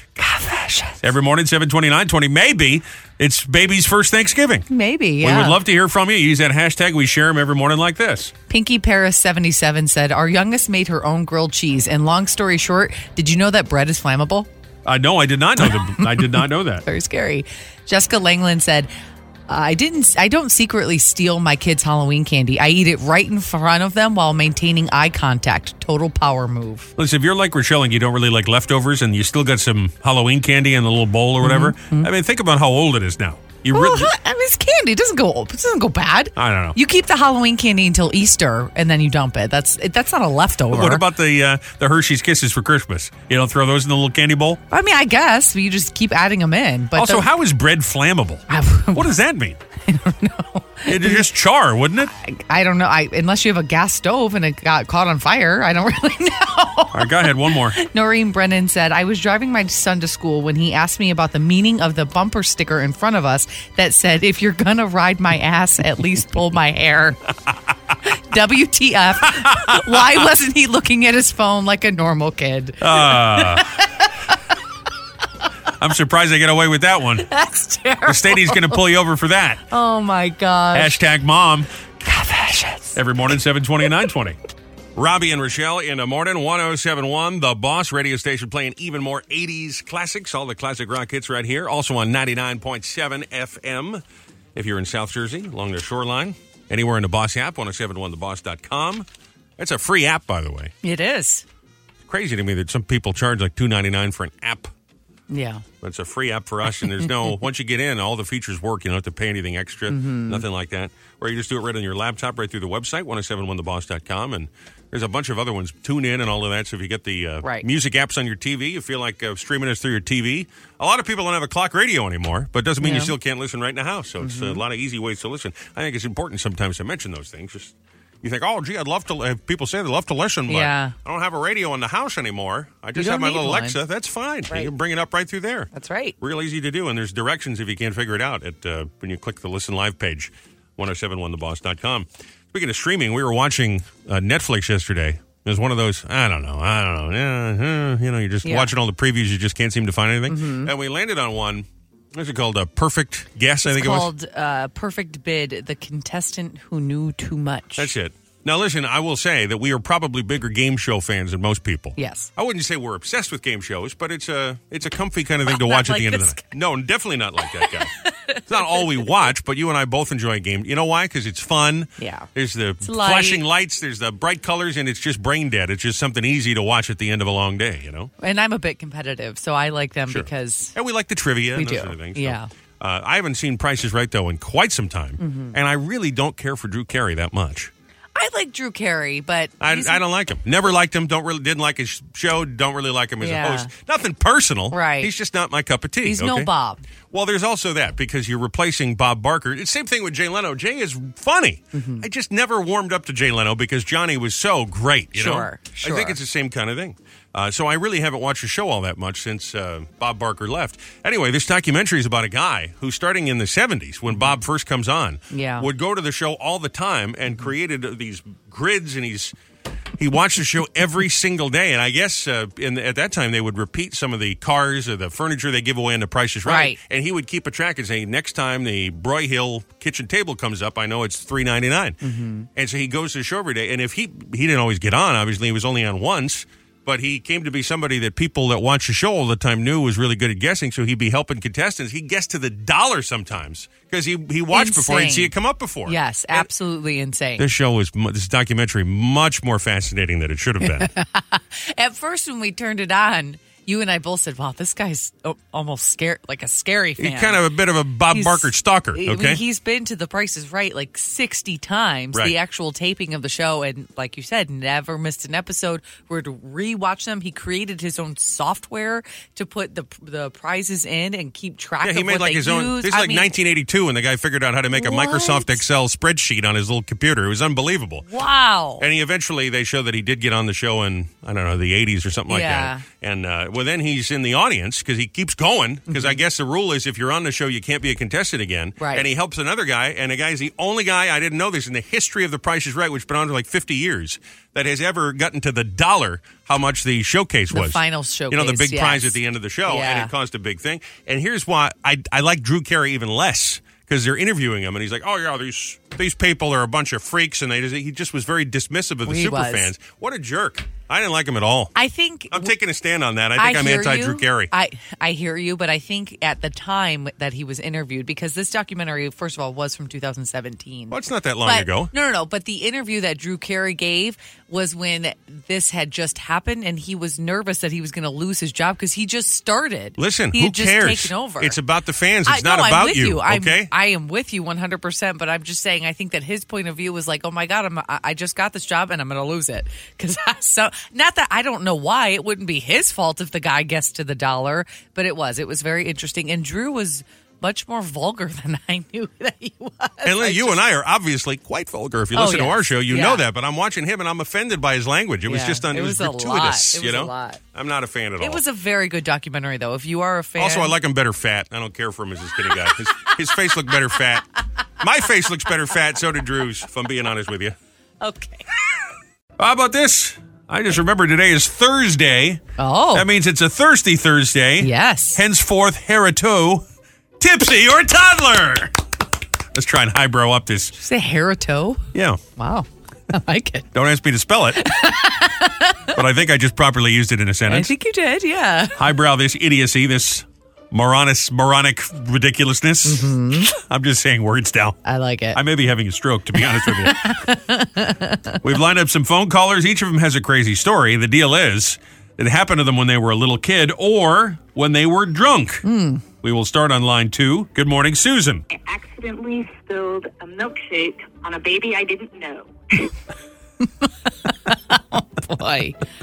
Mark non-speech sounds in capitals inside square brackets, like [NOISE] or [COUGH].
Every morning, 729, 20. Maybe it's baby's first Thanksgiving. Maybe. We yeah. would love to hear from you. Use that hashtag. We share them every morning like this. Pinky Paris 77 said, Our youngest made her own grilled cheese. And long story short, did you know that bread is flammable? Uh, no, I did not know the, I did not know [LAUGHS] that. Very scary. Jessica Langland said, "Uh, I didn't. I don't secretly steal my kids' Halloween candy. I eat it right in front of them while maintaining eye contact. Total power move. Listen, if you're like Rochelle and you don't really like leftovers and you still got some Halloween candy in the little bowl or whatever, I mean, think about how old it is now. You Mm-hmm, Well, [LAUGHS] really, huh, I mean, it's candy. It doesn't go. It doesn't go bad. I don't know. You keep the Halloween candy until Easter, and then you dump it. That's it- that's not a leftover. What about the uh, the Hershey's Kisses for Christmas? You don't throw those in the little candy bowl. I mean, I guess you just keep adding them in. But also, the- how is bread flammable? [LAUGHS] I- what does that mean? I don't know. It'd just char, wouldn't [LAUGHS] it? I don't know. I unless you have a gas stove and it got caught on fire, I don't [LAUGHS] really know. All right, go ahead. One more. Noreen Brennan said, "I was driving my son to school when he asked me about the meaning of the bumper sticker in front of us that said, "If you're gonna ride my ass, at least pull my hair." [LAUGHS] WTF? [LAUGHS] Why wasn't he looking at his phone like a normal kid? I'm surprised I get away with that [LAUGHS] one. [LAUGHS] That's The terrible. state going to pull you over for that. Oh [LAUGHS] my gosh. Hashtag mom. Every morning, 720 and 920. Robbie and Rochelle in the morning, 1071, the boss radio station playing even more 80s classics, all the classic rock hits right here. Also on 99.7 FM if you're in South Jersey, along the shoreline, anywhere in the boss app, 1071theboss.com. That's a free app, by the way. It is. Crazy to me that some people charge like two ninety nine for an app. Yeah. But It's a free app for us, and there's no [LAUGHS] once you get in, all the features work. You don't have to pay anything extra, Mm-hmm. nothing like that. Or you just do it right on your laptop, right through the website, 1071theboss.com. And there's a bunch of other ones. Tune in and all of that. So if you get the uh, Right. music apps on your TV, you feel like uh, streaming us through your TV. A lot of people don't have a clock radio anymore, but it doesn't mean you Yeah. Mm-hmm. still can't listen right in the house. So it's a lot of easy ways to listen. I think it's important sometimes to mention those things. Just you think, oh, gee, I'd love to. uh, People say they love to listen, but Yeah. I don't have a radio in the house anymore. I just don't have my need little one. Alexa. Uh, That's fine. Right. You can bring it up right through there. That's right. Real easy to do, and there's directions if you can't figure it out at uh, when you click the listen live page, 1071theboss.com. Speaking of streaming, we were watching uh, Netflix yesterday. It was one of those, I don't know, I don't know. Yeah, uh, you know, you're just Yeah. watching all the previews, you just can't seem to find anything. And we landed on one. What's it called? A Perfect Guess, I think it was. called uh, Perfect Bid, The Contestant Who Knew Too Much. That's it. Now, listen, I will say that we are probably bigger game show fans than most people. Yes. I wouldn't say we're obsessed with game shows, but it's a it's a comfy kind of thing to Not watch at like the end of the this night. No, definitely not like that guy. it's not all we watch, but you and I both enjoy game. You know why? Because it's fun. Yeah. There's the light. flashing lights, there's the bright colors, and it's just brain dead. It's just something easy to watch at the end of a long day, you know? And I'm a bit competitive, so I like them because And we like the trivia We and those do. sort of things. so. Yeah. Uh, I haven't seen Prices Right, though, in quite some time. Mm-hmm. And I really don't care for Drew Carey that much. I like Drew Carey, but I, he's- I don't like him. Never liked him. Don't really didn't like his show. Don't really like him as Yeah. a host. Nothing personal. Right. He's just not my cup of tea. He's no okay? Bob. Well, there's also that because you're replacing Bob Barker. It's same thing with Jay Leno. Jay is funny. Mm-hmm. I just never warmed up to Jay Leno because Johnny was so great. You Sure, know? I sure. think it's the same kind of thing. Uh, so I really haven't watched the show all that much since uh, Bob Barker left. Anyway, this documentary is about a guy who, starting in the '70s, when Bob first comes on, Mm-hmm. Yeah. would go to the show all the time and created these grids and he's he watched the show every single day and i guess uh, in, at that time they would repeat some of the cars or the furniture they give away in the price is right, Right. and he would keep a track and say next time the broy hill kitchen table comes up i know it's 399 Mm-hmm. and so he goes to the show every day and if he he didn't always get on obviously he was only on once but he came to be somebody that people that watch the show all the time knew was really good at guessing so he'd be helping contestants he guessed to the dollar sometimes because he, he watched before he'd Insane. see it come up before yes, absolutely insane. this show was mu- this documentary much more fascinating than it should have been. At first, when we turned it on, you and I both said, "Wow, this guy's o- almost scared, like a scary fan." He's kind of a bit of a Bob He's- Barker stalker. I mean, Okay, he's been to The Price is Right like 60 times, Right. the actual taping of the show. And like you said, never missed an episode. We're to rewatch them. He created his own software to put the the prizes in and keep track yeah, he of made what like they his own. use. This is I like mean, 1982 when the guy figured out how to make a What? Microsoft Excel spreadsheet on his little computer. It was unbelievable. Wow. And he eventually they show that he did get on the show in I don't know the 80s or something like Yeah. that. And uh, well, then he's in the audience because he keeps going because I guess the rule is if you're on the show you can't be a contestant again. Mm-hmm. Right. And he helps another guy, and the guy's the only guy I didn't know this in the history of The Price Is Right, which has been on for like 50 years, that has ever gotten to the dollar how much the showcase The was. final You know the showcase, big prize yes. at the end of the show, Yeah. and it caused a big thing. And here's why I I like Drew Carey even less because they're interviewing him, and he's like, "Oh yeah, these these people are a bunch of freaks," and they just, he just was very dismissive of the He super was. fans. What a jerk! I didn't like him at all. I think I'm taking a stand on that. I think am hear anti you. Drew Carey. I, I hear you, but I think at the time that he was interviewed, because this documentary, first of all, was from 2017. well, it's not that long but, ago. No, no, no. But the interview that Drew Carey gave was when this had just happened, and he was nervous that he was going to lose his job because he just started. Listen, he who had just cares? Taken over. It's about the fans. It's I, not no, about I'm with you. I'm, okay. I am with you 100. percent But I'm just saying, I think that his point of view was like, "Oh my god, I'm, I- I just got this job and I'm going to lose it." [LAUGHS] Because so not that I don't know why it wouldn't be his fault if the guy guessed to the dollar, but it was. It was very interesting, and Drew was much more vulgar [LAUGHS] than I knew that he was. and Lynn, I you just- and I are obviously quite vulgar. If you Oh, listen to yes. our show, you Yeah. know that. But I'm watching him, and I'm offended by his language. It was Yeah. just un- It it was, was a lot. gratuitous. It you was a know, lot. I'm not a fan at all. It was a very good documentary, though. If you are a fan, Also, I like him better fat. I don't care for him as this skinny guy. His, his face looked better fat. My face looks better fat. So did Drew's, if I'm being honest with you. Okay. How about this? I just remember today is Thursday. Oh. That means it's a thirsty Thursday. Yes. Henceforth, Herito, tipsy or toddler. Let's try and highbrow up this. Say Harito. Yeah. Wow, [LAUGHS] I like it. Don't ask me to [LAUGHS] spell it. but I think I just properly used it in a I sentence. think you did. Yeah. highbrow this idiocy, this moronous, moronic ridiculousness. [LAUGHS] Mm-hmm. I'm just saying words now. I like it. I may be having a stroke, to be honest with you. [LAUGHS] We've lined up some phone callers. Each of them has a crazy story. The deal is it happened to them when they were a little kid or when they were drunk. Hmm. We will start on line two. Good morning, Susan. accidentally spilled a milkshake on a baby I didn't know. Boy,